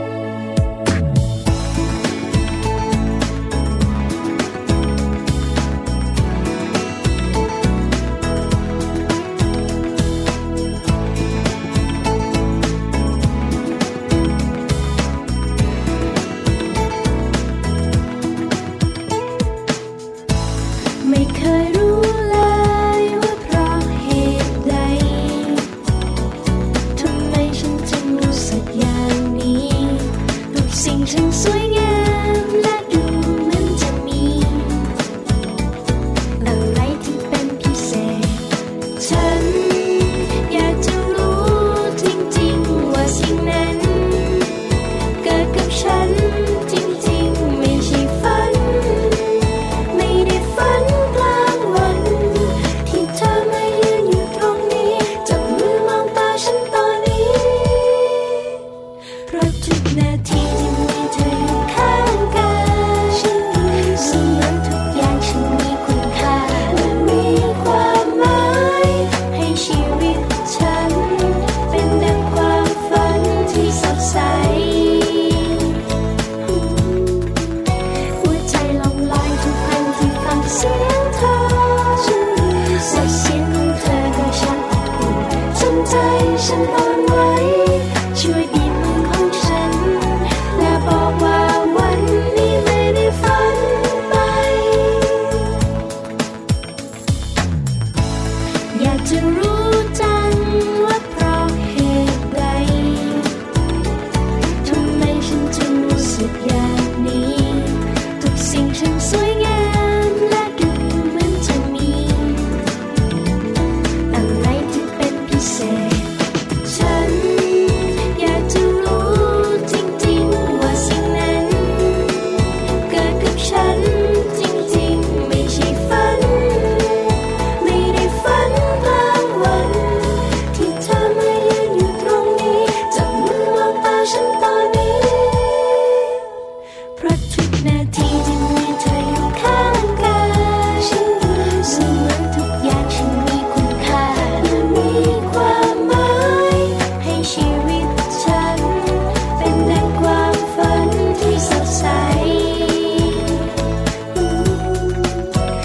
ไม่เคยรู้เลยว่าเพราะเหตุใด ทำไมฉันจึงรู้สึกอย่างนี้ทุกสิ่งทั้งสวยงามและดูเหมือนจะมีอะไรที่เป็นพิเศษ ฉันอยากจะรู้จริงๆว่าสิ่งนั้น เกิดกับฉันจริงๆไม่ใช่ฝัน ไม่ได้ฝันกลางวัน ที่เธอมายืนอยู่ตรงนี้จับมือมองตาฉันตอนนี้ เพราะทุกนาทีที่มีเธออยู่ข้างกายฉันรู้สึกเหมือนทุกอย่างฉันมีคุณค่าและมีความหมาย ให้ชีวิตฉัน เป็นดังความฝันที่สดใส หัวใจลองลอยทุกครั้งที่ฟังเสียงเธอฉันรู้สึกเสียงของเธอกับฉันอบอุ่นฉันใจฉันอ่อนไหวช่วยบีบมือของฉัน และบอกว่าวันนี้ไม่ได้ฝันไป อยากจะรู้จังว่าเพราะเหตุใด ทำไมฉันจึงรู้สึกอย่างนี้ ทุกสิ่งช่างสวยงามและดูเหมือนจะมี อะไรที่เป็นพิเศษ ฉันอยากจะรู้จริงๆว่าสิ่งนั้น เกิดกับฉันจริงๆไม่ใช่ฝัน ไม่ได้ฝันกลางวัน ที่เธอมายืนอยู่ตรงนี้จับมือมองตาฉันตอนนี้ เพราะทุกนาทีที่มีเธออยู่ข้างกายฉันรู้สึกเหมือนทุกอย่างฉันมีคุณค่าและมีความหมาย ให้ชีวิตฉัน เป็นดังความฝันที่สดใส